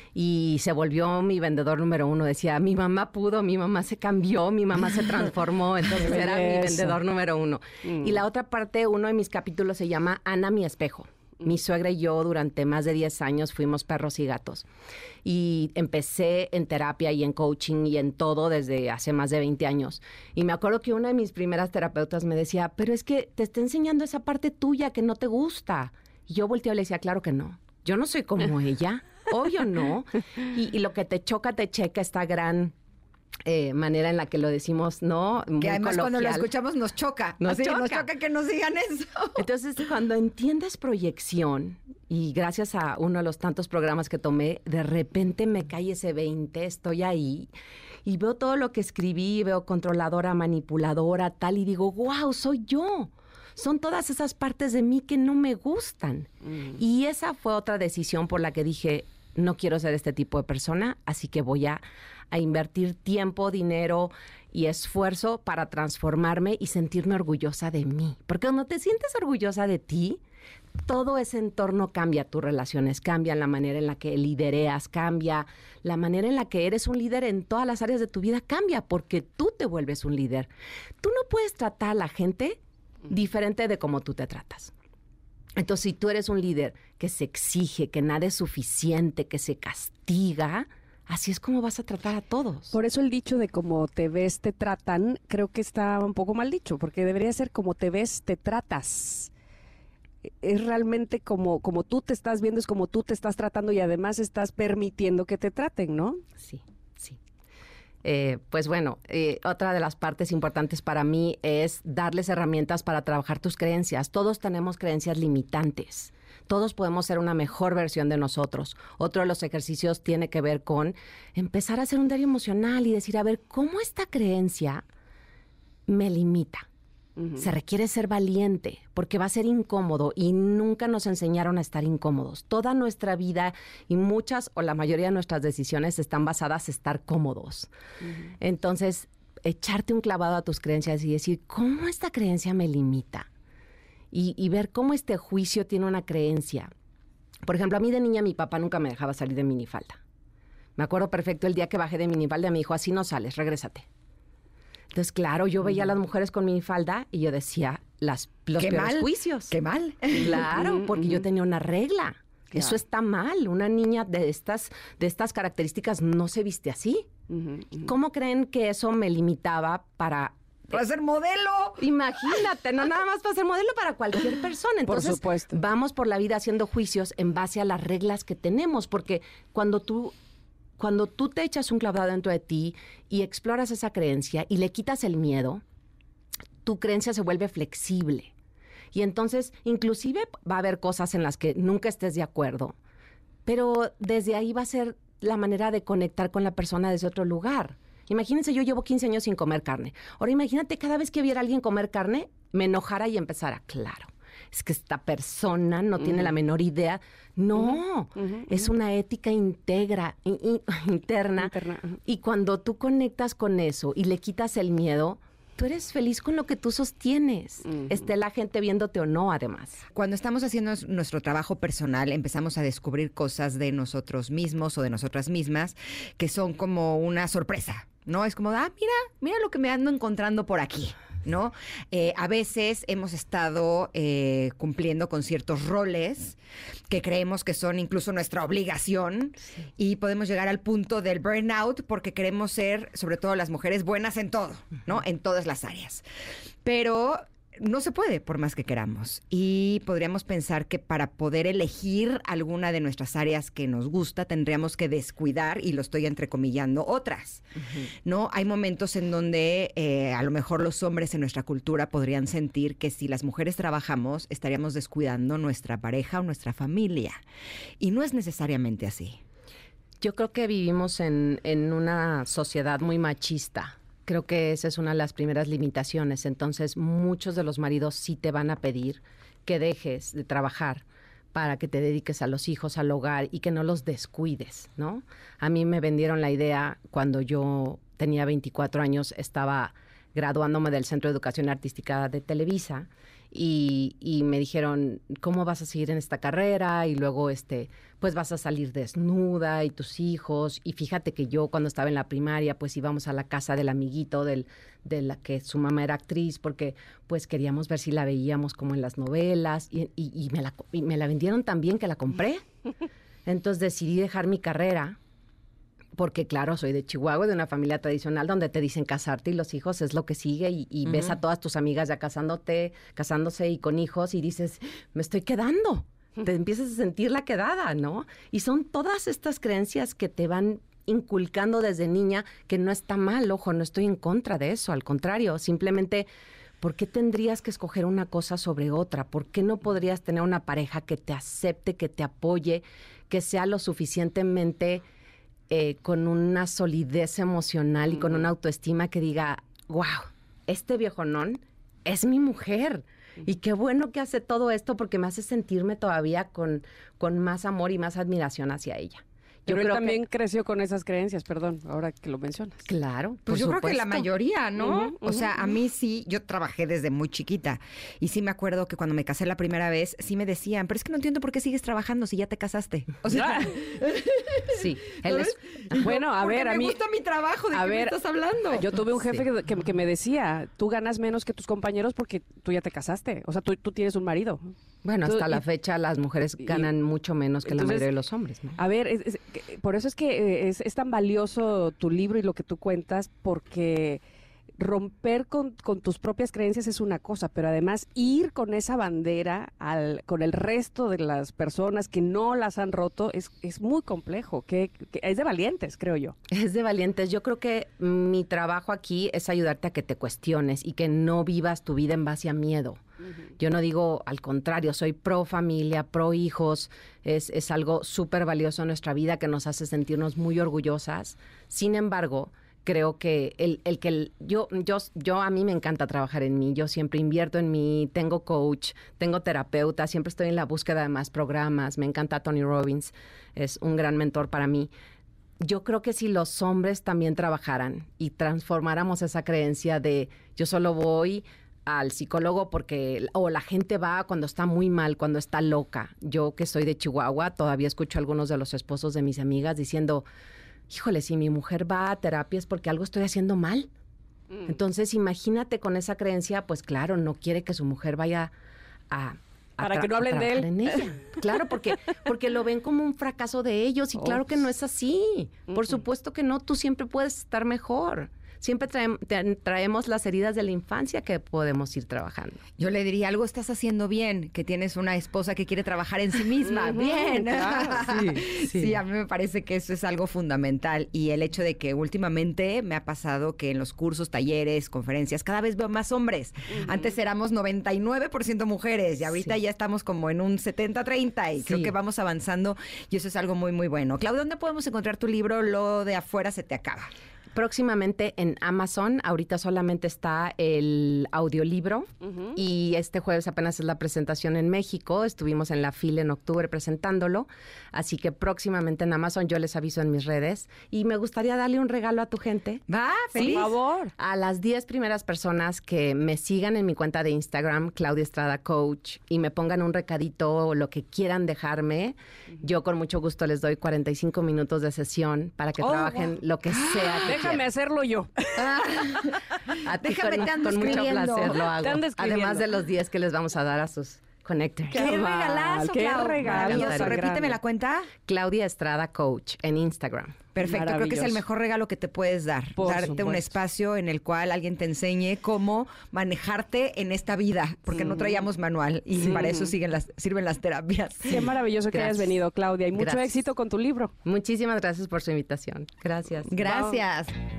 y se volvió mi vendedor número uno. Decía, mi mamá pudo, mi mamá se cambió, mi mamá se transformó, entonces era mi vendedor número uno. Y la otra parte, uno de mis capítulos se llama Ana mi espejo. Mi suegra y yo durante más de 10 años fuimos perros y gatos. Y empecé en terapia y en coaching y en todo desde hace más de 20 años. Y me acuerdo que una de mis primeras terapeutas me decía, pero es que te está enseñando esa parte tuya que no te gusta. Y yo volteé y le decía, claro que no. Yo no soy como ella. Obvio no. Y, lo que te choca, te checa esta gran eh, manera en la que lo decimos, ¿no? que además cuando lo escuchamos nos choca. Nos, choca. nos choca que nos digan eso. Entonces, cuando entiendes proyección, y gracias a uno de los tantos programas que tomé, de repente me cae ese 20, estoy ahí, y veo todo lo que escribí, veo controladora, manipuladora, tal, y digo, wow, soy yo son todas esas partes de mí que no me gustan. Mm. Y esa fue otra decisión por la que dije, no quiero ser este tipo de persona, así que voy a, invertir tiempo, dinero y esfuerzo para transformarme y sentirme orgullosa de mí. Porque cuando te sientes orgullosa de ti, todo ese entorno cambia, tus relaciones cambian, la manera en la que lidereas cambia, la manera en la que eres un líder en todas las áreas de tu vida cambia, porque tú te vuelves un líder. Tú no puedes tratar a la gente diferente de cómo tú te tratas. Entonces, si tú eres un líder que se exige, que nada es suficiente, que se castiga, así es como vas a tratar a todos. Por eso el dicho de cómo te ves, te tratan, creo que está un poco mal dicho, porque debería ser como te ves, te tratas. Es realmente como, como tú te estás viendo, es como tú te estás tratando y además estás permitiendo que te traten, ¿no? Sí, sí. Eh, pues bueno, eh, otra de las partes importantes para mí es darles herramientas para trabajar tus creencias. Todos tenemos creencias limitantes. Todos podemos ser una mejor versión de nosotros. Otro de los ejercicios tiene que ver con empezar a hacer un diario emocional y decir, a ver, ¿cómo esta creencia me limita? Se requiere ser valiente porque va a ser incómodo y nunca nos enseñaron a estar incómodos. Toda nuestra vida y muchas o la mayoría de nuestras decisiones están basadas en estar cómodos. Entonces, echarte un clavado a tus creencias y decir, ¿cómo esta creencia me limita? Y, y ver cómo este juicio tiene una creencia. Por ejemplo, a mí de niña mi papá nunca me dejaba salir de minifalda. Me acuerdo perfecto el día que bajé de minifalda, me dijo, así no sales, regrésate. Entonces, claro, yo veía a las mujeres con minifalda y yo decía, las, los Qué peores mal. juicios. Qué mal. Claro, porque yo tenía una regla. Claro. Eso está mal. Una niña de estas, de estas características no se viste así. ¿Cómo creen que eso me limitaba para Para ser modelo. Imagínate, no nada más para ser modelo para cualquier persona. Por Entonces, supuesto. vamos por la vida haciendo juicios en base a las reglas que tenemos, porque cuando tú cuando tú te echas un clavado dentro de ti y exploras esa creencia y le quitas el miedo, tu creencia se vuelve flexible. Y entonces, inclusive va a haber cosas en las que nunca estés de acuerdo, pero desde ahí va a ser la manera de conectar con la persona desde otro lugar. Imagínense, yo llevo 15 años sin comer carne. Ahora imagínate cada vez que viera a alguien comer carne, me enojara y empezara, claro. Es que esta persona no tiene la menor idea. No, es una ética integra, in- in- interna. Y cuando tú conectas con eso y le quitas el miedo, tú eres feliz con lo que tú sostienes. Esté la gente viéndote o no, además. Cuando estamos haciendo es- nuestro trabajo personal, empezamos a descubrir cosas de nosotros mismos o de nosotras mismas que son como una sorpresa, ¿no? Es como, ah, mira, mira lo que me ando encontrando por aquí. ¿No? Eh, a veces hemos estado eh, cumpliendo con ciertos roles que creemos que son incluso nuestra obligación y podemos llegar al punto del burnout porque queremos ser, sobre todo las mujeres, buenas en todo, ¿no? En todas las áreas. Pero no se puede por más que queramos. Y podríamos pensar que para poder elegir alguna de nuestras áreas que nos gusta, tendríamos que descuidar, y lo estoy entrecomillando, otras. ¿No? Hay momentos en donde eh, a lo mejor los hombres en nuestra cultura podrían sentir que si las mujeres trabajamos, estaríamos descuidando nuestra pareja o nuestra familia. Y no es necesariamente así. Yo creo que vivimos en, en una sociedad muy machista. Creo que esa es una de las primeras limitaciones. Entonces, muchos de los maridos sí te van a pedir que dejes de trabajar para que te dediques a los hijos, al hogar y que no los descuides, ¿no? A mí me vendieron la idea cuando yo tenía 24 años, estaba graduándome del Centro de Educación Artística de Televisa y, y me dijeron, ¿cómo vas a seguir en esta carrera? Y luego, este, pues vas a salir desnuda y tus hijos. Y fíjate que yo cuando estaba en la primaria, pues íbamos a la casa del amiguito del, de la que su mamá era actriz, porque pues queríamos ver si la veíamos como en las novelas. Y, y- y me, la, me la vendieron tan bien que la compré. Entonces decidí dejar mi carrera porque claro, soy de Chihuahua, de una familia tradicional donde te dicen casarte y los hijos es lo que sigue y, y ves a todas tus amigas ya casándote, casándose y con hijos y dices, me estoy quedando. Te empiezas a sentir la quedada, ¿no? Y son todas estas creencias que te van inculcando desde niña que no está mal, ojo, no estoy en contra de eso, al contrario, simplemente ¿Por qué tendrías que escoger una cosa sobre otra? ¿Por qué no podrías tener una pareja que te acepte, que te apoye, que sea lo suficientemente eh, con una solidez emocional y con una autoestima que diga, wow, este viejonón es mi mujer. Y qué bueno que hace todo esto porque me hace sentirme todavía con, con más amor y más admiración hacia ella. Pero él también creció con esas creencias, perdón, ahora que lo mencionas. Claro. Pues yo creo que la mayoría, ¿no? o sea, a mí sí, yo trabajé desde muy chiquita y sí me acuerdo que cuando me casé la primera vez, sí me decían, pero es que no entiendo por qué sigues trabajando si ya te casaste. O sea, sí, él es... Bueno, a ver, a mí... me gusta mi trabajo, ¿de a qué ver, me estás hablando? Yo tuve un jefe que, me decía, tú ganas menos que tus compañeros porque tú ya te casaste, o sea, tú, tú tienes un marido. Bueno, hasta la fecha las mujeres ganan mucho menos que la mayoría de los hombres. A ver, por eso es que eh, es, tan valioso tu libro y lo que tú cuentas, porque romper con, tus propias creencias es una cosa, pero además ir con esa bandera al, con el resto de las personas que no las han roto es, es muy complejo, que, es de valientes, creo yo. Es de valientes. Yo creo que mi trabajo aquí es ayudarte a que te cuestiones y que no vivas tu vida en base a miedo. Yo no digo al contrario, soy pro familia, pro hijos, es, es algo súper valioso en nuestra vida que nos hace sentirnos muy orgullosas. Sin embargo, creo que el, el que yo, yo, yo a mí me encanta trabajar en mí, yo siempre invierto en mí, tengo coach, tengo terapeuta, siempre estoy en la búsqueda de más programas, me encanta Tony Robbins, es un gran mentor para mí. Yo creo que si los hombres también trabajaran y transformáramos esa creencia de yo solo voy al psicólogo porque o la gente va cuando está muy mal, cuando está loca. Yo que soy de Chihuahua, todavía escucho a algunos de los esposos de mis amigas diciendo, híjole, si mi mujer va a terapia es porque algo estoy haciendo mal. Mm. Entonces, imagínate con esa creencia, pues claro, no quiere que su mujer vaya a para que no hablen de él. Claro, porque, porque lo ven como un fracaso de ellos y claro que no es así. Por supuesto que no, tú siempre puedes estar mejor siempre traemos las heridas de la infancia que podemos ir trabajando. Yo le diría, algo estás haciendo bien, que tienes una esposa que quiere trabajar en sí misma. bien. sí, sí. a mí me parece que eso es algo fundamental. Y el hecho de que últimamente me ha pasado que en los cursos, talleres, conferencias, cada vez veo más hombres. Antes éramos 99% mujeres y ahorita ya estamos como en un 70-30 y creo que vamos avanzando y eso es algo muy, muy bueno. Claudia, ¿dónde podemos encontrar tu libro? Lo de afuera se te acaba próximamente en Amazon. Ahorita solamente está el audiolibro y este jueves apenas es la presentación en México. Estuvimos en la fila en octubre presentándolo. Así que próximamente en Amazon yo les aviso en mis redes. Y me gustaría darle un regalo a tu gente. Va, feliz. Por favor. A las 10 primeras personas que me sigan en mi cuenta de Instagram, Claudia Estrada Coach, y me pongan un recadito o lo que quieran dejarme, yo con mucho gusto les doy 45 minutos de sesión para que oh, trabajen lo que sea. Déjame hacerlo yo. a ti Déjame con, con mucho placer lo hago. Además de los 10 que les vamos a dar a sus connectors. ¡Qué, regalazo, qué regalo. Repíteme la cuenta. Claudia Estrada Coach en Instagram. Perfecto, creo que es el mejor regalo que te puedes dar. darte un espacio en el cual alguien te enseñe cómo manejarte en esta vida, porque no traíamos manual y para eso siguen las, sirven las terapias. Qué maravilloso que hayas venido, Claudia, y mucho éxito con tu libro. Muchísimas gracias por su invitación. Gracias. Gracias.